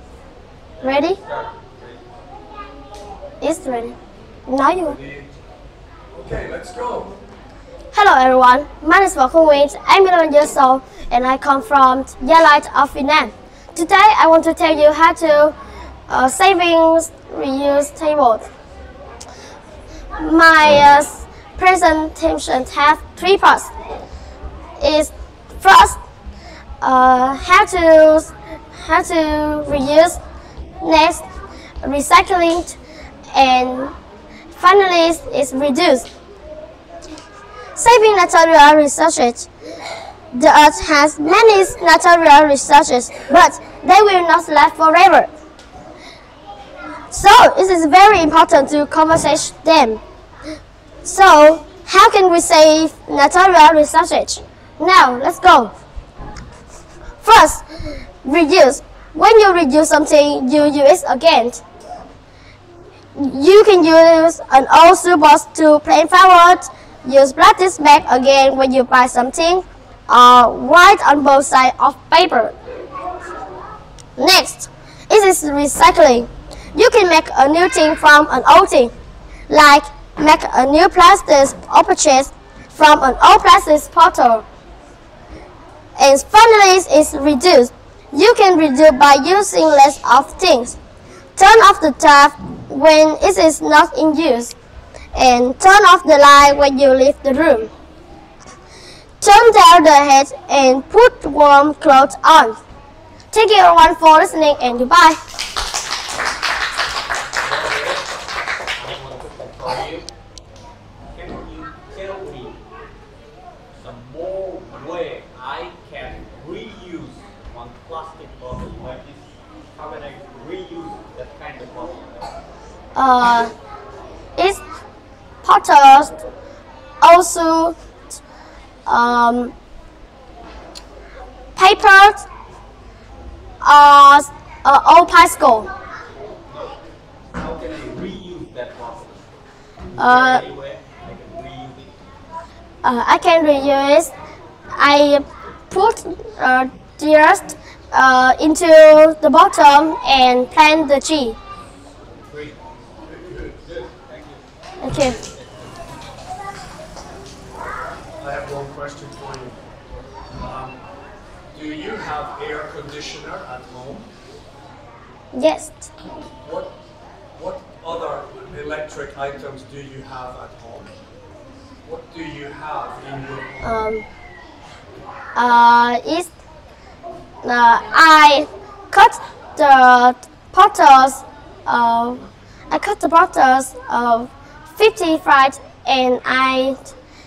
Ready? It's ready. Nói vô. Okay, let's go. Hello everyone, my name is Khung Nguyễn. I'm 11 years old and I come from Lai of Vietnam. Today I want to tell you how to uh, savings reuse table. My uh, presentation has three parts. Is first uh, how to how to reuse, next recycling, and finally is reduce. Saving natural resources. The earth has many natural resources, but they will not last forever. So it is very important to conserve them. So how can we save natural resources? Now let's go. First, reduce. When you reduce something, you use again. You can use an old shoebox to plant flowers. Use plastic bag again when you buy something, or write on both sides of paper. Next, it is recycling. You can make a new thing from an old thing, like make a new plastic or purchase from an old plastic bottle. And finally is reduce. You can reduce by using less of things. Turn off the tap when it is not in use. And turn off the light when you leave the room. Turn down the head and put warm clothes on. Thank you everyone for listening and goodbye. Can you tell me some more way I can reuse one plastic bottle like this? How can I reuse that kind of bottle? uh, it's potters also um, papers uh, uh, old bicycle. How can I reuse that bottle? Uh, Any I can reuse it? uh, I can reuse. I put uh, just uh, into the bottom and plant the tree. Great. Good, good. Thank you. I have one question for you. Um, do you have air conditioner at home? Yes. What what other electric items do you have at home? What do you have in your home? um, uh, is I cut the bottles. Uh, I cut the bottles of 50 fries and I